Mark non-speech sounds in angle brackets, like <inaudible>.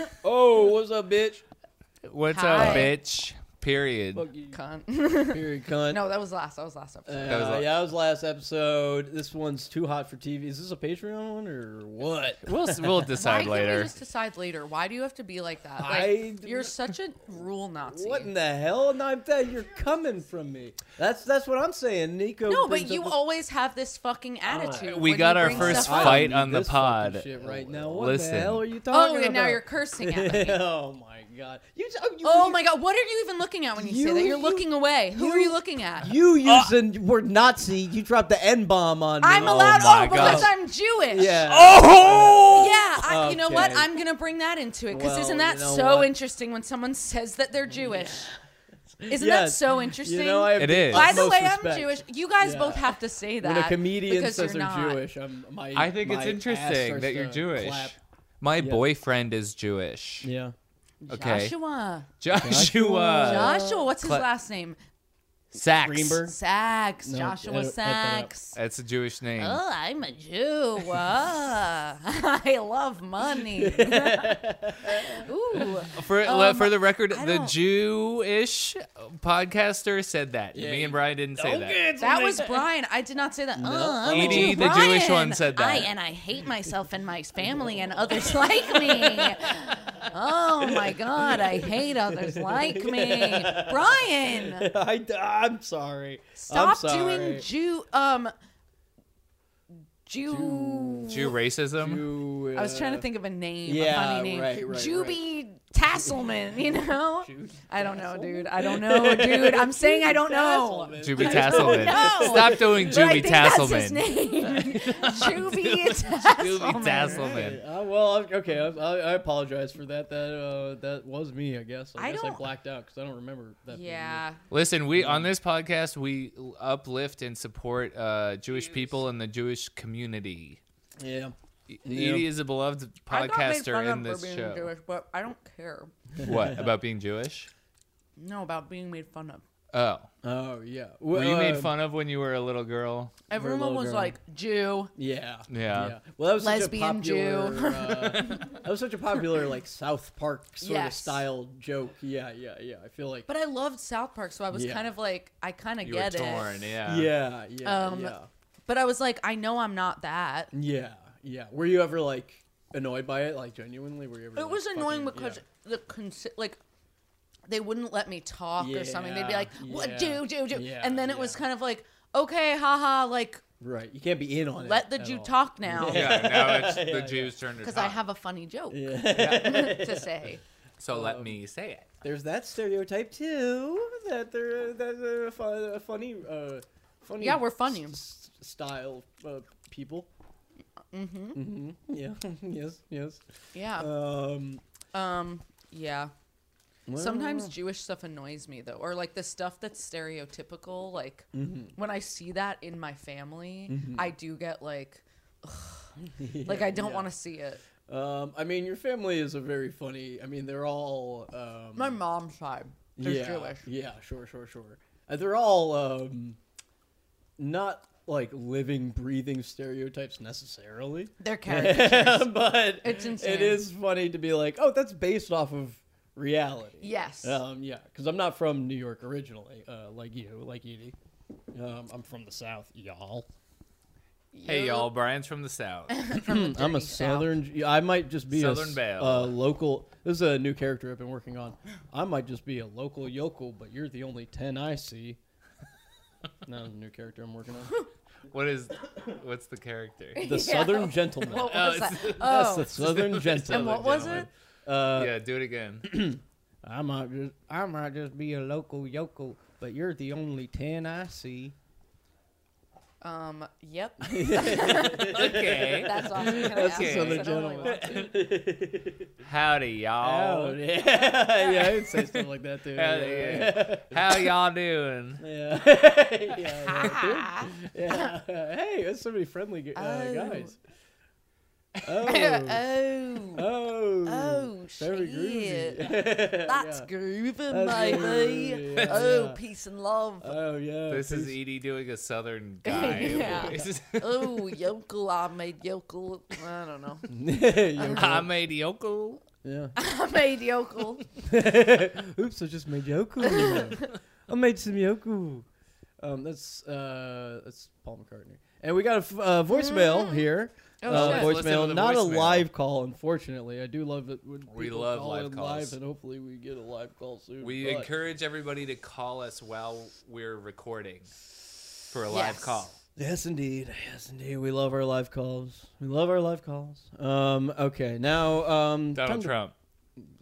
Oh, what's up, bitch? What's up, Hi. bitch? Period. Fuck you, Cunt. period cunt. <laughs> no, that was last. That was last episode. Uh, That was la- yeah, that was last episode. This one's too hot for TV. Is this a Patreon one or what? We'll <laughs> we'll decide Why can't we later. just decide later? Why do you have to be like that? Like, I- you're such a rule Nazi. What in the hell? And I'm that you're coming from me. That's that's what I'm saying, Nico. no, brings but up you the- always have this fucking attitude. We when got you our bring first stuff up. fight I don't on need the this fucking pod. Shit right now. What Listen. the hell are you talking Oh, about? and now you're cursing <laughs> at me. oh my god. You, oh, you, Oh you- my god, what are you even looking at when you, You- say that? You're you- looking away. Who are you- you looking at? You using the word Nazi. You dropped the N bomb on me. Uh, I'm Oh allowed. my Oh, because gosh. I'm Jewish. Yeah. Oh! Yeah, I, you know what? Okay. I'm gonna bring that into it because Well, isn't that you know so what? interesting when someone says that <laughs> they're Jewish? Isn't that Yes. so interesting? You know, I have It the is. By the utmost way, respect. I'm Jewish. You guys Yeah. both have to say that When a comedian because says you're they're not. Jewish, I'm, my I think my it's ass interesting starts that you're to Jewish. clap. My Yeah. boyfriend is Jewish. <laughs> Yeah. Okay. Joshua. Joshua Joshua. Joshua. What's his Cla- last name? Sacks. Greenberg? Sachs. No, Joshua edit- edit that out. Sachs. That's a Jewish name. Oh, I'm a Jew. Uh, <laughs> I love <laughs> money. Ooh. For uh, Um, for the record, I the don't- Jewish podcaster said that. Yeah, Me you- and Brian didn't say that. That was Brian. I did not say that. Uh, I'm a Edie, Jew. the Jewish Brian. one, said I that. and I hate myself and my family and others <laughs> like me. Oh my God, I hate others like me. Brian, <laughs> I, am sorry. stop I'm sorry. doing Jew. Um, Jew. Jew racism. Jew, I was trying to uh, think of a name, Yeah, a funny name. right, right, Juby Tasselman, <laughs> you know? Jude I don't know, dude. I <laughs> don't know, dude. I'm saying I don't know. Tasselman. Juby I don't Tasselman. <laughs> know. Stop doing But I Juby think That's his Tasselman. <laughs> name. Juby Juby Tasselman. Tasselman. Uh, well, I'm- okay. I, I, I apologize for that. That uh, that was me, I guess. I, I guess I don't- blacked out because I don't remember that. being me. Yeah. Listen, we Mm-hmm. on this podcast we uplift and support uh, Jewish people in the Jewish community. Yeah. Edie is a beloved I got made fun podcaster in of for this being show. Jewish, but I don't care. <laughs> What about being Jewish? No, about being made fun of. Oh, Oh yeah. were Well, you made uh, fun of when you were a little girl? Everyone little was girl. like Jew. Yeah. Yeah. Well, that was Lesbian such a Jew. popular. Uh, <laughs> that was such a popular like South Park sort of Yes. style joke. Yeah, yeah, yeah. I feel like. But I loved South Park, so I was Yeah. kind of like, I kind of You were get torn. it. Yeah. yeah, yeah, Um, yeah, But I was like, I know I'm not that. yeah, yeah. Were you ever like annoyed by it? Like genuinely, were you ever? It like, was annoying fucking- because the cons- like they wouldn't let me talk or something. They'd be like, Yeah, "What yeah, do do do?" yeah, and then it yeah. was kind of like, "Okay, haha, like yeah. right? You can't be in on it. let the at Jew all. talk now <laughs> Yeah, now it's the Yeah, yeah. Jews' turn to because talk. I have a funny joke Yeah. <laughs> to say." so let Oh. me say it. <laughs> There's that stereotype too that they're that they're a, fun, a funny, uh, funny. Yeah, we're funny. s- s- style uh, people. Mm-hmm. <laughs> Mm-hmm. Yeah. yes. Yes. Yeah. Um. um. Yeah. well, Sometimes Jewish stuff annoys me though, or like the stuff that's stereotypical. Like when I see that in my family, I do get like, <laughs> Mm-hmm. yeah, like I don't yeah. want to see it. Um, I mean, your family is a very funny. I mean, they're all. Um, My mom's side is yeah, Jewish. Yeah, sure, sure, sure. Uh, they're all um, not like living, breathing stereotypes <laughs> necessarily. They're caricatures. <laughs> but It's it insane. is funny to be like, oh, that's based off of reality. yes. Um, yeah, because I'm not from New York originally, uh, like you, like Edie. Um, I'm from the South, y'all. Hey, You're- <laughs> y'all. Brian's from the south. I'm a Dirty South. southern. I might just be a Southern s- belle. a local. This is a new character I've been working on. I might just be a local yokel, but you're the only ten I <laughs> see. That's a new character I'm working on. What is? What's the <laughs> character? <laughs> The Southern Gentleman. What Oh, was that? <laughs> it's- That's Oh, the <laughs> Southern Gentleman. and what was it? gentlemen. Uh, yeah, do it again. <laughs> I might just. I might just be a local yokel, but you're the only ten I <laughs> see. Um, <laughs> yep. okay. That's all. I'm gonna That's ask. okay. I Southern don't gentleman. really want to. Howdy, y'all. Oh yeah, <laughs> yeah, I'd say stuff like that <laughs> too. Howdy. How y'all doing? <laughs> Yeah. yeah. <laughs> <laughs> yeah, dude. yeah. Hey, that's so many friendly gu- uh, Oh. guys. Oh, <laughs> oh. oh, Oh, very shit. groovy. <laughs> That's Yeah. grooving, That's baby. groovy, yeah, oh, yeah. peace and love. <laughs> Oh yeah. This is peace- Edie doing a <laughs> southern guy Yeah. voice. <laughs> oh, yokel. I made yokel. I <laughs> don't know. I Yokel. made yokel. yeah. <laughs> I made yokel. Oops, I just made <laughs> yoku. I made some yoku. Um, that's uh, that's Paul McCartney, and we got a f- uh, voicemail here. Oh, uh, shit. Let's listen to voicemail, the not voicemail. a live call, unfortunately. I do love it when We people love call live in calls. live, and hopefully we get a live call soon. We but- encourage everybody to call us while we're recording for a live Yes. call. Yes, indeed. Yes, indeed. We love our live calls. We love our live calls. Um, okay, now um, Donald time to- Trump.